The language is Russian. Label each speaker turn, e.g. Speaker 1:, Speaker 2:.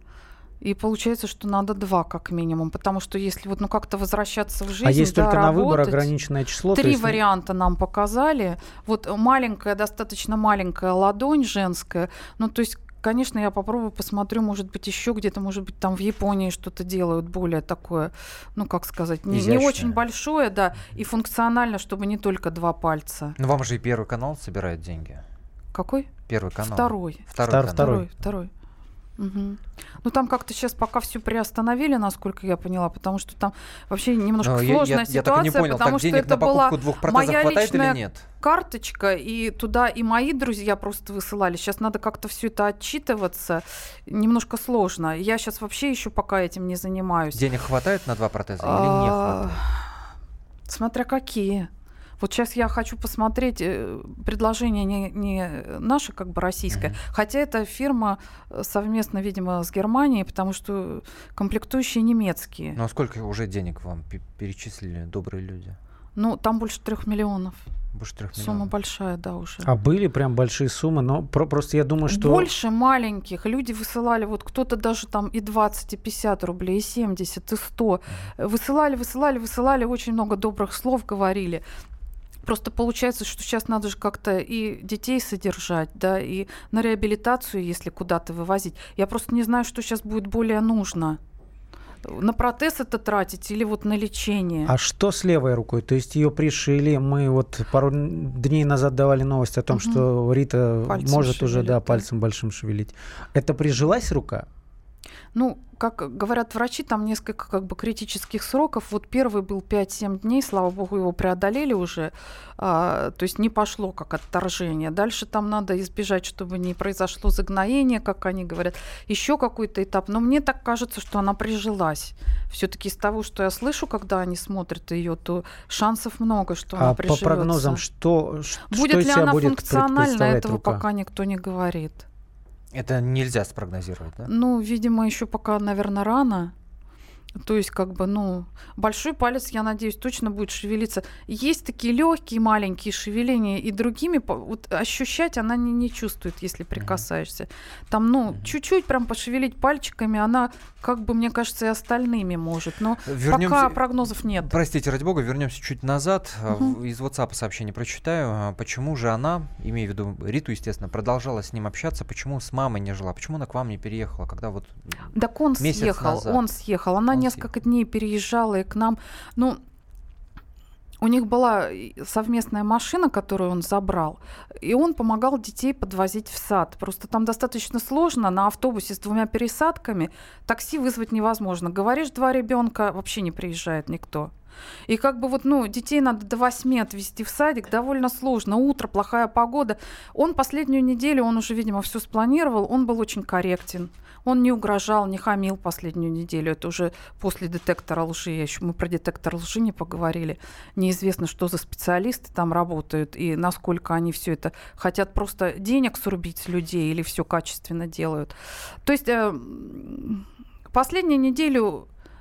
Speaker 1: И получается, что надо два как минимум, потому что если вот ну как-то возвращаться в жизнь,
Speaker 2: а есть
Speaker 1: да,
Speaker 2: только на выбор
Speaker 1: работать,
Speaker 2: ограниченное число?
Speaker 1: Три
Speaker 2: есть, ну,
Speaker 1: варианта нам показали. Вот маленькая, достаточно маленькая ладонь женская. Ну, то есть Конечно, я попробую, посмотрю, может быть, еще где-то, может быть, там в Японии что-то делают более такое, ну, как сказать, не, не очень большое, да, и функционально, чтобы не только два пальца.
Speaker 3: Ну, вам же и Первый канал собирает деньги.
Speaker 1: Какой?
Speaker 3: Первый канал.
Speaker 1: Второй.
Speaker 3: Второй
Speaker 2: Втор-
Speaker 3: канал.
Speaker 2: второй.
Speaker 1: Второй. Ну там как-то сейчас пока все приостановили, насколько я поняла, потому что там вообще немножко
Speaker 3: Но я-
Speaker 1: сложная
Speaker 3: я,
Speaker 1: ситуация,
Speaker 3: я так и не понял,
Speaker 1: потому
Speaker 3: так
Speaker 1: что
Speaker 3: денег
Speaker 1: это
Speaker 3: на
Speaker 1: была
Speaker 3: двух
Speaker 1: моя личная
Speaker 3: или нет?
Speaker 1: карточка, и туда и мои друзья просто высылали. Сейчас надо как-то все это отчитываться. Немножко сложно. Я сейчас вообще еще пока этим не занимаюсь.
Speaker 3: Денег хватает на два протеза или не
Speaker 1: А,
Speaker 3: хватает?
Speaker 1: Смотря какие. Вот сейчас я хочу посмотреть э, предложение не, не наше, как бы российское,
Speaker 3: Мгм.
Speaker 1: хотя это фирма э, совместно, видимо, с Германией, потому что комплектующие немецкие.
Speaker 3: Ну, а сколько уже денег вам пе- перечислили добрые люди?
Speaker 1: Ну, там больше трех миллионов.
Speaker 3: Больше трех
Speaker 1: Сумма
Speaker 3: миллионов.
Speaker 1: большая, да, уже.
Speaker 2: А были прям большие суммы, но про- просто я думаю, что...
Speaker 1: Больше маленьких. Люди высылали, вот кто-то даже там и 20, и 50 рублей, и 70, и 100. Э, Высылали, высылали, высылали, очень много добрых слов говорили. Просто получается, что сейчас надо же как-то и детей содержать, да, и на реабилитацию, если куда-то вывозить. Я просто не знаю, что сейчас будет более нужно. На протез это тратить или вот на лечение?
Speaker 2: А что с левой рукой? То есть ее пришили. Мы вот пару дней назад давали новость о том,
Speaker 1: Мгм.
Speaker 2: что Рита
Speaker 1: Пальцем
Speaker 2: может уже
Speaker 1: шевелит,
Speaker 2: да,
Speaker 1: да.
Speaker 2: пальцем большим шевелить. Это прижилась рука?
Speaker 1: Ну, как говорят врачи, там несколько как бы критических сроков. Вот первый был 5-7 дней, слава богу, его преодолели уже. А, то есть не пошло как отторжение. Дальше там надо избежать, чтобы не произошло загноение, как они говорят. Еще какой-то этап. Но мне так кажется, что она прижилась. Все-таки из того, что я слышу, когда они смотрят ее, то шансов много, что она
Speaker 2: а по
Speaker 1: приживется.
Speaker 2: прогнозам, что, что
Speaker 1: Будет ли она
Speaker 2: будет
Speaker 1: функциональна, этого
Speaker 2: рука?
Speaker 1: пока никто не говорит.
Speaker 3: Это нельзя спрогнозировать, да?
Speaker 1: Ну, видимо, еще пока, наверное, рано. То есть, как бы, ну, большой палец, я надеюсь, точно будет шевелиться. Есть такие легкие маленькие шевеления, и другими вот ощущать она не, не чувствует, если прикасаешься. Там, ну, чуть-чуть прям пошевелить пальчиками, она, как бы, мне кажется, и остальными может. Но
Speaker 3: Вернемся-
Speaker 1: пока прогнозов нет.
Speaker 3: Простите, ради бога, вернемся чуть назад. В- Из WhatsApp сообщение прочитаю. А, Почему же она, имею в виду Риту, естественно, продолжала с ним общаться? Почему с мамой не жила? Почему она к вам не переехала? Когда вот...
Speaker 1: Так он
Speaker 3: Месяц
Speaker 1: съехал,
Speaker 3: назад.
Speaker 1: он съехал. Она
Speaker 3: Он
Speaker 1: несколько дней переезжала и к нам. Ну, у них была совместная машина, которую он забрал, и он помогал детей подвозить в сад. Просто там достаточно сложно на автобусе с двумя пересадками такси вызвать невозможно. Говоришь, два ребенка, вообще не приезжает никто. И как бы вот, ну, детей надо до восьми отвезти в садик, довольно сложно. Утро, плохая погода. Он последнюю неделю, он уже, видимо, все спланировал, он был очень корректен. Он не угрожал, не хамил последнюю неделю. Это уже после детектора лжи. Еще, мы про детектор лжи не поговорили. Неизвестно, что за специалисты там работают и насколько они все это хотят просто денег срубить с людей или все качественно делают. То есть э, последнюю неделю